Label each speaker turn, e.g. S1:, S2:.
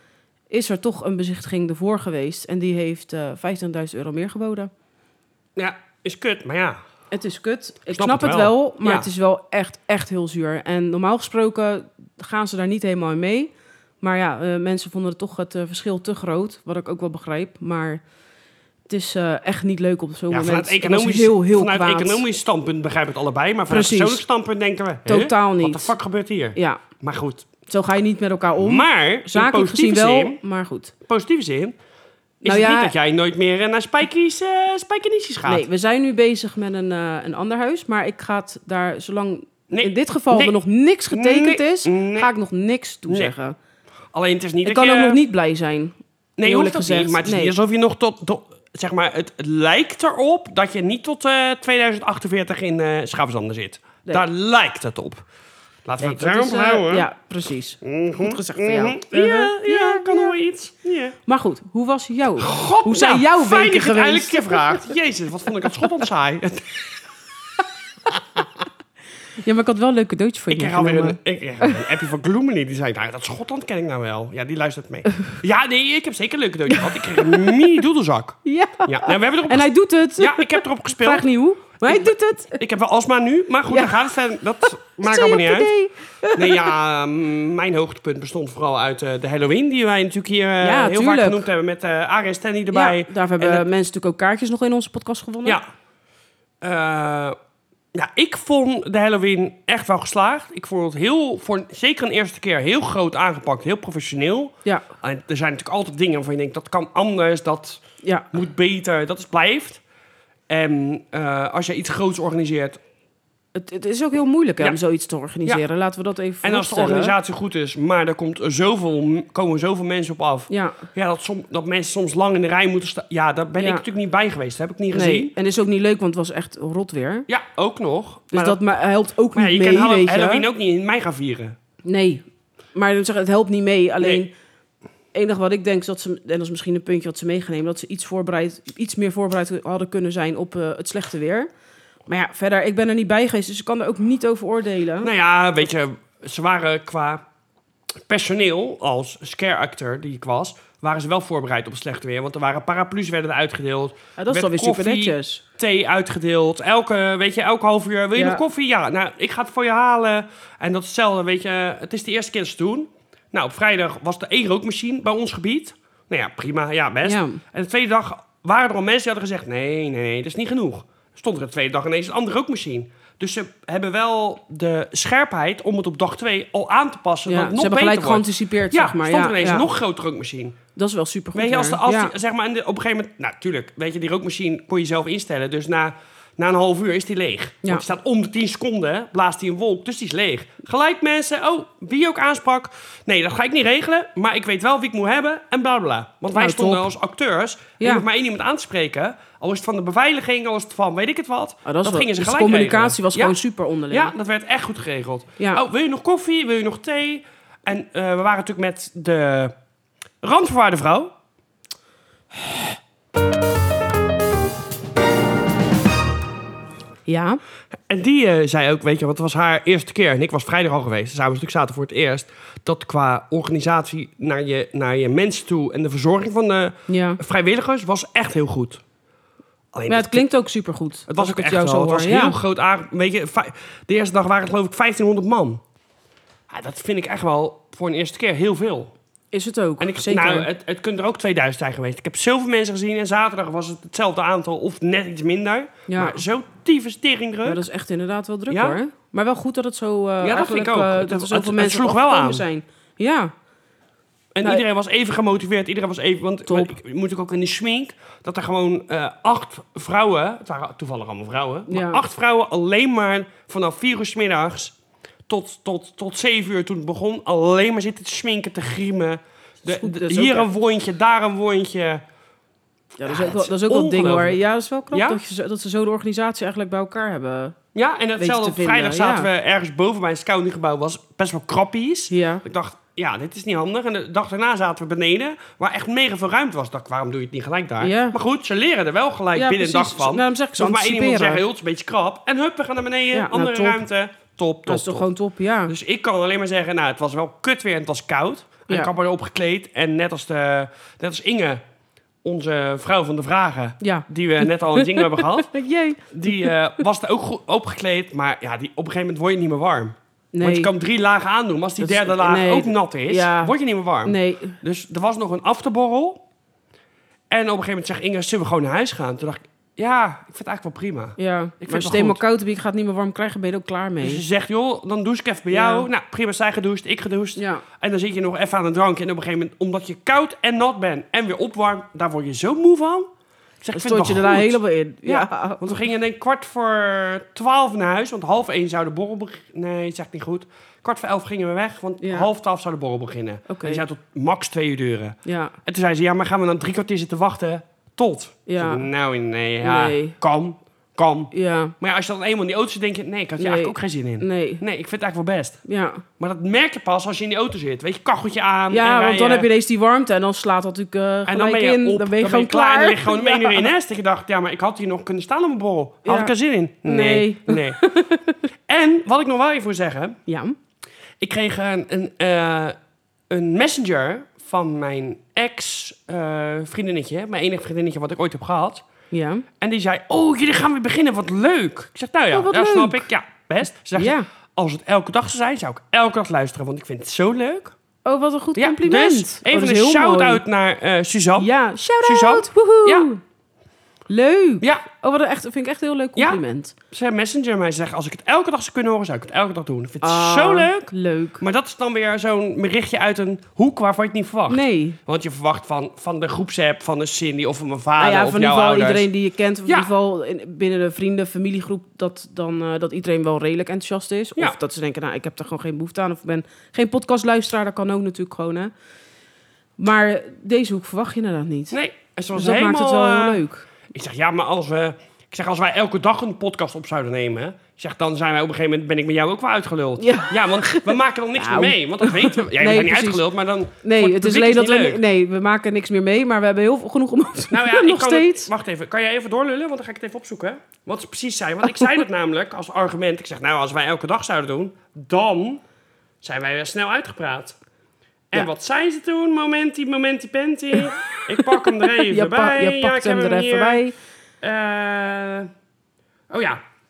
S1: is er toch een bezichtiging ervoor geweest. En die heeft eh 25.000 euro meer geboden.
S2: Ja, is kut, maar ja.
S1: Het is kut. Ik
S2: snap
S1: snap,
S2: het
S1: het wel, maar
S2: Ja.
S1: het is wel echt, echt heel zuur. En normaal gesproken gaan ze daar niet helemaal in mee. Maar ja, eh, mensen vonden het toch het eh, verschil te groot, wat ik ook wel begrijp. Maar het is eh, echt niet leuk op zo'n
S2: ja
S1: moment.
S2: vanuit
S1: Het was
S2: economisch,
S1: heel, heel
S2: vanuit
S1: kwaad.
S2: economisch standpunt begrijp ik het allebei. Maar vanuit
S1: Precies.
S2: persoonlijk standpunt denken we... hè?
S1: Totaal
S2: Wat
S1: niet.
S2: de fuck gebeurt hier?
S1: Ja,
S2: Maar goed.
S1: zo ga je niet met elkaar om.
S2: Maar, in
S1: Zakelijk gezien
S2: positieve
S1: wel,
S2: zin...
S1: maar goed.
S2: positieve zin... Is
S1: Nou
S2: het
S1: ja-
S2: niet dat jij nooit meer eh, naar spijkies, eh spijkeniesjes gaat?
S1: Nee, we zijn nu bezig met een, eh, een ander huis. Maar ik ga het daar, zolang
S2: Nee.
S1: in dit geval
S2: Nee.
S1: er nog niks getekend
S2: Nee.
S1: is,
S2: Nee.
S1: ga ik nog niks
S2: Nee.
S1: toezeggen.
S2: Alleen het is niet
S1: dus- Ik
S2: dat
S1: kan
S2: je...
S1: ook nog niet blij zijn.
S2: Nee, hoeft
S1: eerlijk
S2: dat
S1: gezegd.
S2: niet. Maar het is
S1: Nee.
S2: niet alsof je nog tot... tot- zeg maar, het, het lijkt erop dat je niet tot eh, 2048 in eh Schaapzanden zit.
S1: Nee.
S2: Daar lijkt het op. Laten we
S1: Nee,
S2: het
S1: dat is,
S2: daarop
S1: eh,
S2: houden.
S1: ja, precies.
S2: Mhm.
S1: Goed gezegd van jou. Eh,
S2: Mhm. Ja, ja, kan nog wel iets. Ja.
S1: Maar goed, hoe was jouw?
S2: God, nou,
S1: Hoe zijn jouw
S2: fijn
S1: weken
S2: dat je het
S1: geweest?
S2: eindelijk een keer vraagt. Jezus, wat vond ik dat schot saai.
S1: Ja, maar ik had wel een leuk cadeautje voor
S2: ik
S1: je
S2: kreeg alweer een,
S1: meegenomen.
S2: ik kreeg alweer een appje van Gloomily. Die zei, nou, dat Schotland ken ik nou wel. Ja, die luistert mee. Ja, nee, ik heb zeker een leuke cadeautje gehad. Ik kreeg een mini-doedelzak.
S1: Ja.
S2: Ja, nou, we hebben erop
S1: En hij doet het.
S2: Ja, ik heb erop gespeeld.
S1: Vraag niet hoe, maar hij doet het.
S2: Ik heb wel astma nu, maar goed,
S1: Ja.
S2: daar gaat het verder. Dat maakt
S1: Stay
S2: allemaal
S1: up
S2: niet
S1: to
S2: uit.
S1: date.
S2: Nee, ja, mm, mijn hoogtepunt bestond vooral uit eh, de Halloween, die wij natuurlijk hier
S1: Ja,
S2: eh, heel vaak
S1: tuurlijk.
S2: genoemd hebben met eh Arie en Stanley erbij.
S1: Ja, daarvoor hebben
S2: En
S1: mensen natuurlijk ook kaartjes nog in onze podcast gewonnen.
S2: Ja. Eh, ja, ik vond de Halloween echt wel geslaagd. Ik vond het heel, voor een- zeker een eerste keer, heel groot aangepakt, heel professioneel.
S1: Ja,
S2: En er zijn natuurlijk altijd dingen waarvan je denkt, dat kan anders, dat
S1: ja.
S2: moet beter, dat is blijft. En eh, als je iets groots organiseert,
S1: Het, het is ook heel moeilijk hè,
S2: Ja.
S1: om zoiets te organiseren. Laten we dat even
S2: en als de
S1: vooropstellen.
S2: organisatie goed is, maar er komt zoveel, komen zoveel mensen op af.
S1: Ja,
S2: Ja, dat, som, dat mensen soms lang in de rij moeten staan. Ja, daar ben
S1: Ja.
S2: ik natuurlijk niet bij geweest, dat heb ik niet gezien.
S1: nee. En is ook niet leuk, want het was echt rot weer.
S2: Ja, ook nog.
S1: Dus dat, ma- helpt ook
S2: Maar ja,
S1: niet
S2: je
S1: mee,
S2: kan Hall-
S1: weet je.
S2: Halloween ook niet in mei gaan vieren.
S1: Nee, maar ik zeg, het helpt niet mee. Alleen
S2: Nee.
S1: het enige wat ik denk is dat ze, en dat is misschien een puntje wat ze meegenomen, dat ze iets, voorbereid, iets meer voorbereid hadden kunnen zijn op eh, het slechte weer. Maar ja, verder, ik ben er niet bij geweest, dus ik kan er ook niet over oordelen.
S2: Nou ja, weet je, ze waren qua personeel als scare actor die ik was, waren ze wel voorbereid op slecht weer. Want er waren paraplu's werden er uitgedeeld,
S1: Ja, dat is
S2: Met
S1: dan weer super
S2: koffie.
S1: netjes.
S2: thee uitgedeeld. Elke, weet je, elke half uur, wil je
S1: Ja.
S2: nog koffie? Ja, nou, ik ga het voor je halen. En dat is hetzelfde, weet je, het is de eerste keer dat ze het doen. Nou, op vrijdag was er één rookmachine bij ons gebied. Nou ja, prima, ja, best.
S1: Ja.
S2: En de tweede dag waren er al mensen die hadden gezegd: nee, nee, nee, dat is niet genoeg. Stond er de tweede dag ineens een andere rookmachine. Dus ze hebben wel de scherpheid om het op dag twee al aan te passen.
S1: Ja,
S2: dat
S1: ze
S2: het
S1: hebben
S2: nog beter
S1: gelijk
S2: wordt.
S1: geanticipeerd,
S2: Ja,
S1: zeg maar.
S2: stond er
S1: ja,
S2: ineens
S1: ja.
S2: een nog grotere rookmachine.
S1: Dat is wel super goed.
S2: Weet je, als, de, als
S1: ja.
S2: die- zeg maar, en de- op een gegeven moment... Nou, tuurlijk, weet je, die rookmachine kon je zelf instellen. Dus na, na een half uur is die leeg. Want die staat om de 10 seconden, blaast die een wolk, dus die is leeg. Gelijk mensen, oh, wie ook aansprak. Nee, dat ga ik niet regelen, maar ik weet wel wie ik moet hebben en bla bla, bla. Want wij
S1: Nou,
S2: stonden
S1: top.
S2: als acteurs, je
S1: Ja.
S2: hoeft maar één iemand aan te spreken. Al is het van de beveiliging, al is het van weet ik het wat.
S1: Ah, dat is wel-
S2: gingen ze
S1: dus de
S2: gelijk
S1: communicatie
S2: regelen.
S1: was
S2: Ja.
S1: gewoon super onderling.
S2: Ja, dat werd echt goed geregeld.
S1: Ja.
S2: Oh, wil je nog koffie? Wil je nog thee? En eh, we waren natuurlijk met de randvoorwaarde vrouw.
S1: Ja.
S2: En die eh, zei ook, weet je, want het was haar eerste keer. En ik was vrijdag al geweest. Dus zij was natuurlijk zaterdag voor het eerst. Dat qua organisatie naar je, naar je mensen toe en de verzorging van de
S1: Ja.
S2: vrijwilligers was echt heel goed. Alleen
S1: Maar
S2: dat-
S1: het klinkt ook super goed.
S2: het was ook echt jou zo. Het was heel groot aan. Weet je, fi- de eerste dag waren het geloof ik 1500 man. Ja, dat vind ik echt wel voor een eerste keer heel veel.
S1: Is het ook.
S2: En ik,
S1: Zeker.
S2: Nou, het, het kunnen er ook 2000 zijn geweest. Ik heb zoveel mensen gezien en zaterdag was het hetzelfde aantal of net iets minder.
S1: Ja.
S2: Maar zo tieve stering
S1: Ja, dat is echt inderdaad wel druk
S2: Ja?
S1: hoor. Maar wel goed dat het zo. eh, eigenlijk,
S2: vind ik ook.
S1: eh,
S2: Het-
S1: dat
S2: het-
S1: er zoveel
S2: het
S1: mensen
S2: sloeg
S1: op
S2: wel
S1: afgekomen
S2: aan.
S1: zijn. Ja,
S2: En
S1: Nou,
S2: iedereen was even gemotiveerd. Iedereen was even... Want
S1: Top.
S2: ik- ik moet ik ook in de schmink... dat er gewoon eh, acht vrouwen... Het waren toevallig allemaal vrouwen. Maar
S1: Ja.
S2: acht vrouwen alleen maar vanaf vier uur 's middags... Tot, tot, tot zeven uur toen het begon... alleen maar zitten te schminken, te griemen. De,
S1: is goed,
S2: de-
S1: dat is
S2: hier
S1: ook
S2: een wondje, daar een wondje.
S1: ja dat is ook
S2: Ja, het
S1: wel,
S2: is
S1: dat is ook wel een ding hoor.
S2: ongelooflijk.
S1: Ja, dat is wel knap
S2: Ja?
S1: dat, je, zo- dat ze zo de organisatie eigenlijk bij elkaar hebben.
S2: Ja, en hetzelfde
S1: te
S2: op vrijdag
S1: vinden,
S2: zaten we ergens boven bij een scoutinggebouw. was best wel krappies.
S1: Ja,
S2: Ik dacht, ja, dit is niet handig. En de dag daarna zaten we beneden, waar echt mega veel ruimte was. Ik dacht, waarom doe je het niet gelijk daar?
S1: Ja.
S2: Maar goed, ze leren er wel gelijk
S1: ja
S2: binnen een
S1: precies.
S2: dag van.
S1: Nou, daarom zeg ik
S2: Dus
S1: zo
S2: hoeft maar één iemand te
S1: anticiperen.
S2: zeggen, joh, het is een beetje krap. En hup, we gaan naar beneden,
S1: Ja, nou,
S2: andere
S1: top.
S2: ruimte. Top, top,
S1: Dat is toch
S2: top.
S1: gewoon top, ja.
S2: Dus ik kan alleen maar zeggen, nou, het was wel kut weer en het was koud. En
S1: Ja.
S2: ik had me erop gekleed. En net als, de, net als Inge, onze vrouw van de vragen,
S1: Ja.
S2: die we net al in het jingle hebben gehad.
S1: Jee.
S2: Die eh, was er ook goed opgekleed. Maar ja, die, op een gegeven moment word je niet meer warm. Want
S1: Nee.
S2: je kan hem drie lagen aandoen. Maar als die
S1: Dat is-
S2: derde laag
S1: nee.
S2: ook nat is,
S1: Ja.
S2: word je niet meer warm.
S1: Nee.
S2: Dus er was nog een afterborrel. En op een gegeven moment zegt Inge, zullen we gewoon naar huis gaan? Toen dacht ik, ja, ik vind het eigenlijk wel prima.
S1: Ja.
S2: het
S1: maar als je
S2: wel
S1: het eenmaal
S2: goed.
S1: koud hebt, je gaat niet meer warm krijgen, ben je er ook klaar
S2: Dus ze
S1: mee.
S2: zegt, joh, dan douche ik even bij
S1: Ja.
S2: jou. Nou, prima, zij gedoucht, ik gedoucht.
S1: Ja.
S2: En dan zit je nog even aan een drankje. En op een gegeven moment, omdat je koud en nat bent en weer opwarmt, daar word je zo moe van. Ik
S1: Dan
S2: zeg, ik vind
S1: stort
S2: het
S1: je
S2: wel
S1: er daar
S2: goed.
S1: helemaal in.
S2: Ja,
S1: Ja.
S2: want we gingen denk ik kwart voor twaalf naar huis. Want half één zou de borrel beginnen. Nee, dat is echt niet goed. Kwart voor elf gingen we weg, want
S1: Ja.
S2: half twaalf zou de borrel beginnen.
S1: Oké.
S2: En die zou tot max twee uur duren.
S1: Ja.
S2: En toen zei ze, ja, maar gaan we dan drie kwartier zitten wachten tot?
S1: Ja.
S2: Ik zei, nou, nee, ja,
S1: Nee.
S2: kan, kan.
S1: Ja.
S2: Maar ja, als je dan eenmaal in die auto zit, denk je, nee, ik had je
S1: Nee.
S2: eigenlijk ook geen zin in.
S1: Nee.
S2: Nee, ik vind het eigenlijk wel best.
S1: Ja.
S2: Maar dat merk je pas als je in die auto zit. Weet je, kacheltje aan. en
S1: Ja, want dan
S2: rijden.
S1: heb je ineens die warmte en dan slaat dat natuurlijk eh,
S2: En dan ben
S1: gelijk
S2: je
S1: in.
S2: op,
S1: dan ben je gewoon klaar.
S2: En dan lig je gewoon om
S1: Ja.
S2: één uur in nest. Ik dacht, ja, maar ik had hier nog kunnen staan op mijn borrel. Had
S1: Ja.
S2: ik er zin in? Nee. nee. en wat ik nog wel even wil zeggen.
S1: Ja.
S2: Ik kreeg een, een, eh, een messenger van mijn ex-vriendinnetje. mijn enige vriendinnetje wat ik ooit heb gehad.
S1: Ja.
S2: En die zei, oh, jullie gaan weer beginnen. Wat leuk. Ik zeg, nou ja,
S1: Oh, wat
S2: dat snap
S1: leuk.
S2: ik. Ja, best. Ze zegt,
S1: Ja.
S2: als het elke dag zou zijn, zou ik elke dag luisteren. Want ik vind het zo leuk.
S1: Oh, wat een goed compliment.
S2: Dus
S1: Oh, dat
S2: even
S1: is
S2: een
S1: heel mooi.
S2: shout-out naar eh, Suzanne.
S1: Ja,
S2: Suzanne.
S1: shout-out. Woehoe.
S2: Ja.
S1: Leuk.
S2: ja,
S1: Oh, wat een echt, vind ik echt een heel leuk
S2: Ja.
S1: compliment.
S2: zijn messenger mij zeggen... als ik het elke dag zou kunnen horen, zou ik het elke dag doen. Ik vind het
S1: Ah,
S2: zo leuk.
S1: Leuk.
S2: Maar dat is dan weer zo'n berichtje uit een hoek waarvan je het niet verwacht.
S1: Nee.
S2: Want je verwacht van, van de groepsapp, van de Cindy of van mijn vader
S1: Nou ja,
S2: of
S1: van in
S2: jouw
S1: ieder geval
S2: ouders.
S1: iedereen die je kent, of
S2: Ja.
S1: in ieder geval in- binnen de vrienden, familiegroep, dat, dan, eh, dat iedereen wel redelijk enthousiast is.
S2: Ja.
S1: Of dat ze denken, nou, ik heb er gewoon geen behoefte aan, of ik ben geen podcastluisteraar, dat kan ook natuurlijk gewoon, hè. Maar deze hoek verwacht je inderdaad niet.
S2: Nee, en ze was
S1: dus dat
S2: helemaal...
S1: maakt het wel heel
S2: eh,
S1: leuk.
S2: Ik zeg, ja, maar als we... Ik zeg, als wij elke dag een podcast op zouden nemen... ik zeg, dan zijn wij op een gegeven moment... ben ik met jou ook wel uitgeluld.
S1: Ja.
S2: want we maken dan niks
S1: Nou.
S2: meer mee. Want dat weten we.
S1: Nee,
S2: Jij bent niet
S1: precies.
S2: uitgeluld, maar dan... voor
S1: Nee, het is
S2: publiek
S1: alleen dat
S2: niet
S1: we...
S2: leuk.
S1: Nee, we maken niks meer mee, maar we hebben heel veel, genoeg om op te
S2: Nou ja, ik
S1: nog
S2: kan
S1: steeds.
S2: Het, wacht even, kan jij even doorlullen? Want dan ga ik het even opzoeken. Wat ze precies zijn. Want ik zei dat namelijk als argument. Ik zeg, nou, als wij elke dag zouden doen, dan zijn wij weer snel uitgepraat. En
S1: Ja.
S2: wat zei ze toen? Momenti, momenti, penti. ik pak hem er even
S1: je, pa-
S2: bij.
S1: je
S2: Ja, ik
S1: pakt
S2: heb
S1: hem er even
S2: hier.
S1: bij.
S2: Eh, oh ja.